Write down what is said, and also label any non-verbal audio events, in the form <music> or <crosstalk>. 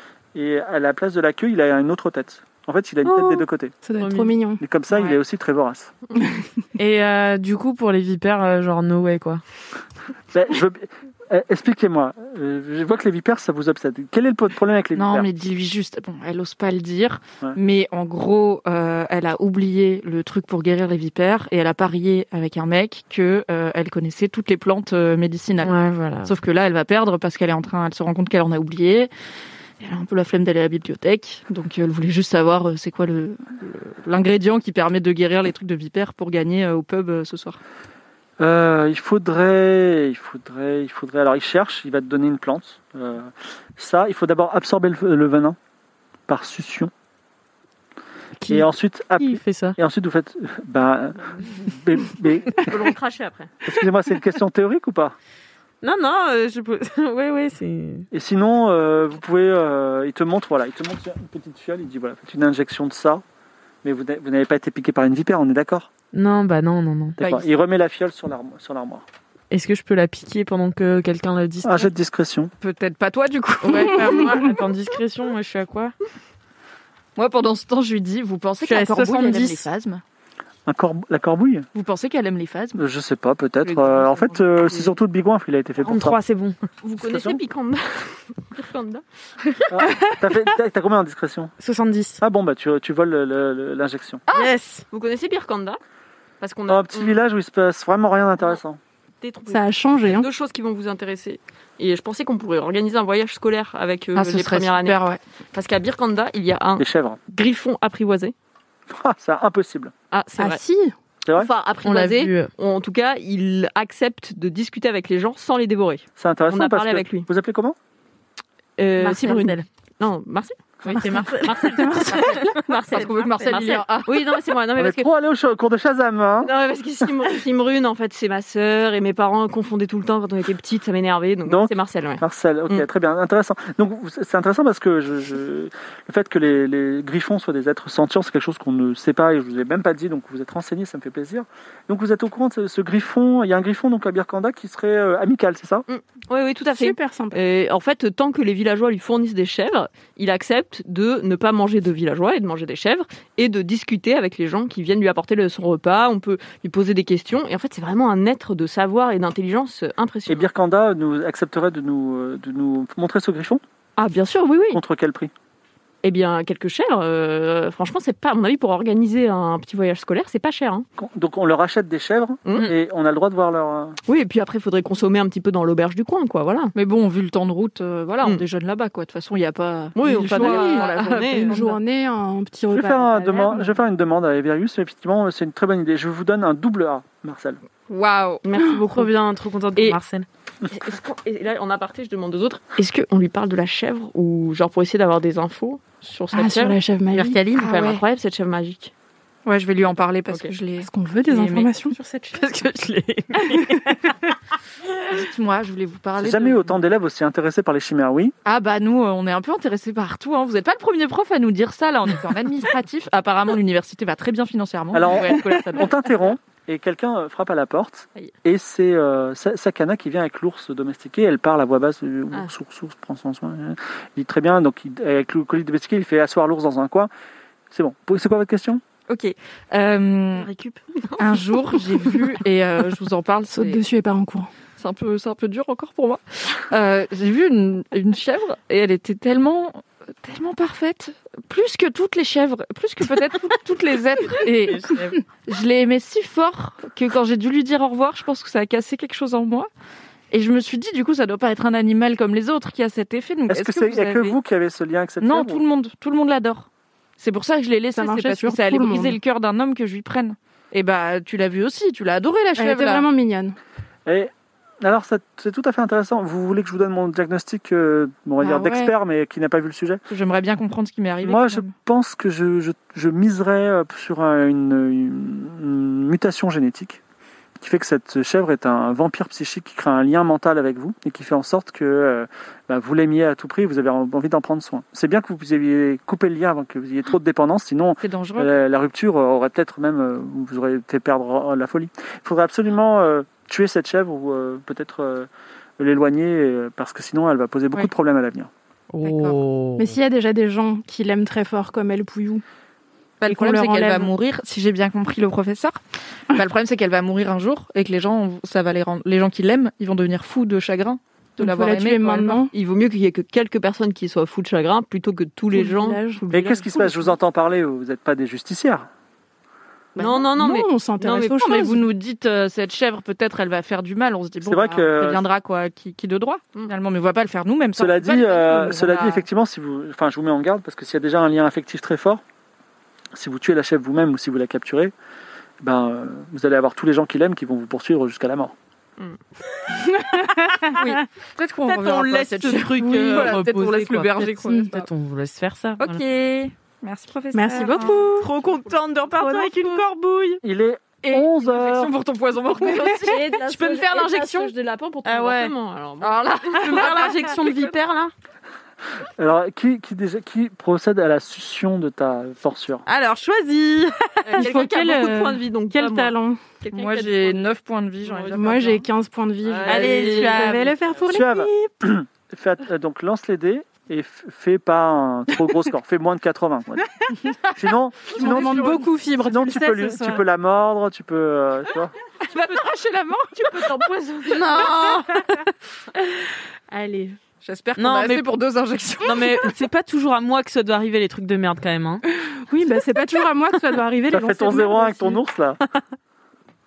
et à la place de la queue, il a une autre tête. En fait, il a une tête Oh. des deux côtés. Ça doit Trop être trop mignon. Et comme ça, il Ouais. est aussi très vorace. Et euh, du coup, pour les vipères, euh, genre no way quoi. Ben, je veux- Eh, Expliquez-moi. Euh, Je vois que les vipères, ça vous obsède. Quel est le po- problème avec les Non, vipères mais dis-lui juste. Bon, elle ose pas le dire, Ouais. mais en gros, euh, elle a oublié le truc pour guérir les vipères et elle a parié avec un mec que euh, elle connaissait toutes les plantes euh, médicinales. Ouais, voilà. Sauf que là, elle va perdre parce qu'elle est en train, elle se rend compte qu'elle en a oublié. Et Elle a un peu la flemme d'aller à la bibliothèque, donc euh, elle voulait juste savoir euh, c'est quoi le le- l'ingrédient qui permet de guérir les trucs de vipères pour gagner euh, au pub euh, ce soir. Euh, il faudrait, il faudrait, il faudrait. Alors, il cherche. Il va te donner une plante. Euh, ça, il faut d'abord absorber le, le venin par succion, Qui, et ensuite qui appliquer. fait ça Et ensuite, vous faites. Bah, bé- bé- On peut le recracher après. Excusez-moi, c'est une question théorique ou pas Non, non, euh, je peux. <laughs> ouais, ouais, c'est. Et sinon, euh, vous pouvez. euh, il te montre, voilà, il te montre une petite fiole, il dit voilà, faites une injection de ça. Mais vous n'a- vous n'avez pas été piqué par une vipère, on est d'accord Non, bah non, non, non. D'accord. Bah, Il remet la fiole sur l'armo- sur l'armoire. Est-ce que je peux la piquer pendant que quelqu'un la <laughs> distrait Un jet de discrétion. Peut-être pas toi du coup. Ouais, pas moi. Attends, discrétion, moi je suis à quoi Moi, pendant ce temps, je lui dis vous pensez Je suis à que la corbouille elle aime 70. les phasmes Un corbe- la corbouille Vous pensez qu'elle aime les phasmes Euh, Je sais pas, peut-être. Le Euh, en bigouin, fait, euh, c'est surtout le bigouinfre, il a été fait pour ça. 43, c'est bon. Vous Discrétion. connaissez Picanda <laughs> Picanda T'as fait- t'as- t'as combien en discrétion 70. Ah bon, bah tu, tu voles le- le- le- l'injection. yes Vous connaissez Birkanda Parce qu'on Dans a un petit on- village où il se passe vraiment rien d'intéressant. t'es trompé. Ça a changé. Hein. Deux choses qui vont vous intéresser. Et je pensais qu'on pourrait organiser un voyage scolaire avec euh, Ah, ce les serait premières années. super, ouais. Parce qu'à Birkanda, il y a un Les chèvres. <laughs> griffon apprivoisé. Ah, c'est impossible. Ah, c'est Ah vrai. si ouais. Enfin, On l'a apprivoisé. vu. euh, Ou en tout cas, il accepte de discuter avec les gens sans les dévorer. C'est intéressant On a parce parlé que- avec lui. Vous appelez comment Euh, Marcel. Cybruno. Non, Marcel Oui, c'est Marcel. Marcel, Parce qu'on veut que Marcel, Ah. il y a un A. Oui, non, mais c'est moi. Non, On mais est parce que trop allé au cho- cours de Shazam. hein. Non, mais parce que Sim- Simrune, en fait, c'est ma sœur et mes parents confondaient tout le temps quand on était petite, ça m'énervait. Donc, Donc- c'est Marcel, ouais. Marcel, ok, Mm. très bien, intéressant. Donc vous- c'est intéressant parce que je, je- le fait que les, les griffons soient des êtres sentients, c'est quelque chose qu'on ne sait pas et je vous ai même pas dit, donc vous êtes renseigné, ça me fait plaisir. Donc vous êtes au courant de ce, ce griffon, il y a un griffon donc à Birkanda qui serait euh, amical, c'est ça Oui, oui, tout à fait. Super sympa. Et en fait, tant que les villageois lui fournissent des chèvres, il accepte de ne pas manger de villageois et de manger des chèvres et de discuter avec les gens qui viennent lui apporter le- son repas. On peut lui poser des questions. Et en fait, c'est vraiment un être de savoir et d'intelligence Et impressionnant. Birkanda nous accepterait de nous, euh, de nous montrer ce griffon Ah, bien sûr, oui, oui. Contre quel prix Eh bien, quelques chèvres, euh, franchement, c'est pas, à mon avis, pour organiser un petit voyage scolaire, c'est pas cher. hein. Quand- Donc on leur achète des chèvres Mm. et on a le droit de voir leur... euh, Oui, et puis après, il faudrait consommer un petit peu dans l'auberge du coin, quoi, voilà. Mais bon, vu le temps de route, euh, voilà, on Mm. déjeune là-bas, quoi. De toute façon, il n'y a pas. Oui, mille on fait choix des- à- la à- journée. hein. Une journée, un petit Je repas. vais, bah, faire à un la demande, taverne. je vais faire une demande à Everius, effectivement c'est une très bonne idée. Je vous donne un double A, Marcel. Waouh Merci beaucoup. Trop bien, trop contente pour Et- Marcel. Est-ce qu'on- Ah, Et là, en aparté, je demande aux autres, est-ce qu'on lui parle de la chèvre ou genre pour essayer d'avoir des infos sur cette Ah, sur chèvre Ah la chèvre magique. Mercaline. C'est quand même ouais. incroyable cette chèvre <laughs> magique. Ouais, je vais lui en parler parce Ok. que je l'ai. Est-ce qu'on veut des Mais- informations sur cette chèvre Parce que je l'ai. Dites-moi, je voulais vous parler. J'ai jamais de- eu autant d'élèves aussi intéressés par les chimères, <laughs> oui. Ah bah nous, euh, on est un peu intéressés partout. Hein. Vous n'êtes pas le premier prof à nous dire ça. Là, on est en administratif. Apparemment, l'université va très bien financièrement. Alors, Ouais, Nicolas, ça <laughs> doit- On t'interrompt et quelqu'un euh, frappe à la porte Aïe. et c'est euh, Sa- Sakana qui vient avec l'ours domestiqué. Elle parle à voix basse, euh, Ah. ours, ours, ours, prends son soin. euh. Il dit très bien, donc il- avec le colis domestiqué, il fait asseoir l'ours dans un coin. C'est bon. C'est quoi votre question ok. Euh, Récup. un jour, j'ai vu et euh, je vous en parle. Saute c'est- dessus et part en courant. C'est un peu, c'est un peu dur encore pour moi. Euh, j'ai vu une, une chèvre et elle était tellement, tellement parfaite, plus que toutes les chèvres, plus que peut-être tout- <laughs> toutes les êtres. Et je l'ai aimée si fort que quand j'ai dû lui dire au revoir, je pense que ça a cassé quelque chose en moi. Et je me suis dit, du coup, ça doit pas être un animal comme les autres qui a cet effet. <laughs> Donc, Est-ce que c'est y a que avez- vous qui avez ce lien avec cette Non, chèvre tout le monde, tout le monde l'adore. C'est pour ça que je l'ai laissée. Ça C'est marchait parce que sur ça allait tout le briser monde. le cœur d'un homme que je lui prenne. Et bah, tu l'as vu aussi, tu l'as adorée la Elle chèvre. était là. vraiment mignonne. Et alors, ça- c'est tout à fait intéressant. Vous voulez que je vous donne mon diagnostic, euh, on va Ah dire ouais. d'expert, mais qui n'a pas vu le sujet J'aimerais bien comprendre ce qui m'est arrivé. Moi, quand je même. pense que je, je, je miserais euh, sur euh, une, une- une mutation génétique qui fait que cette chèvre est un vampire psychique qui crée un lien mental avec vous et qui fait en sorte que euh, bah, vous l'aimiez à tout prix et vous avez en- envie d'en prendre soin. C'est bien que vous ayez coupé le lien avant que vous ayez trop de dépendance, sinon C'est dangereux. la, la rupture aurait peut-être même, euh, vous aurez été perdre la folie. Il faudrait absolument euh, tuer cette chèvre ou euh, peut-être euh, l'éloigner euh, parce que sinon elle va poser beaucoup Ouais. de problèmes à l'avenir. Oh. Mais s'il y a déjà des gens qui l'aiment très fort, comme El Pouillou, Bah, Et le qu'on problème, leur c'est qu'elle va enlève. mourir, si j'ai bien compris le professeur. Bah, le problème, c'est qu'elle va mourir un jour et que les gens, ça va les rendre, les gens qui l'aiment, ils vont devenir fous de chagrin de Donc, l'avoir faut la aimée. tuer quand elle meurt. maintenant. Il vaut mieux qu'il y ait que quelques personnes qui soient fous de chagrin plutôt que tous les Tout le gens. village. Mais qu'est-ce qui se passe Je vous entends parler, vous n'êtes pas des justicières. Non, non, non, mais on non, mais s'intéresse aux Non, mais choses. vous nous dites, euh, cette chèvre, peut-être, elle va faire du mal. On se dit, bon, C'est vrai bah, que- on préviendra, quoi, qui, qui de droit, Mm. finalement, mais on va pas le faire nous-mêmes. ça, on Cela peut pas dit, le faire euh, nous-mêmes, cela on dit, a- effectivement, si vous, enfin, je vous mets en garde parce que s'il y a déjà un lien affectif très fort, si vous tuez la chèvre vous-même ou si vous la capturez, ben, euh, vous allez avoir tous les gens qui l'aiment qui vont vous poursuivre jusqu'à la mort. Peut-être qu'on Peut-être reviendra on pas à laisse cette ce chèvre. truc, Oui, euh, voilà, peut-être on reposer, laisse le quoi. berger Hmm. qu'on Peut-être on vous laisse faire ça. voilà. Ok. Merci, professeur. Merci Euh, beaucoup. Trop contente de repartir Voilà. avec une corbouille. Il est Et 11 heures. Injection pour ton poison mort. Je peux me faire l'injection de lapin pour ton Ah ouais. appartement, alors bon. Alors là, Tu peux me faire l'injection de vipère là Alors, qui, qui, déjà, qui procède à la succion de ta morsure Alors, choisis. Il faut quel quel, beaucoup de euh, points de vie donc pas Quel moi. talent Quelqu'un moi qui a des j'ai points 9 points de vie, j'en ai déjà Moi, perdu j'ai un. 15 points de vie. Allez, je Suave. vais le faire pour les Suave. filles. Fais att- euh, Donc, lance les dés et f- fais pas un trop gros score. Fais moins de 80. quoi. sinon, Tu m'en sinon, demandes beaucoup, Fibre. sinon, le tu, sais, peux, ce lui- tu soir. peux la mordre, tu peux. euh, tu vois. Tu vas t'arracher la main de vie. Tu peux t'empoisonner. <laughs> Non Allez. J'espère qu'on Non, a assez mais- pour deux injections. Non mais c'est pas toujours à moi que ça doit arriver les trucs de merde quand même. Hein. Oui, bah, c'est pas toujours à moi que ça doit arriver. T'as les fait ton lancers de 0-1 merde avec ton aussi. ours là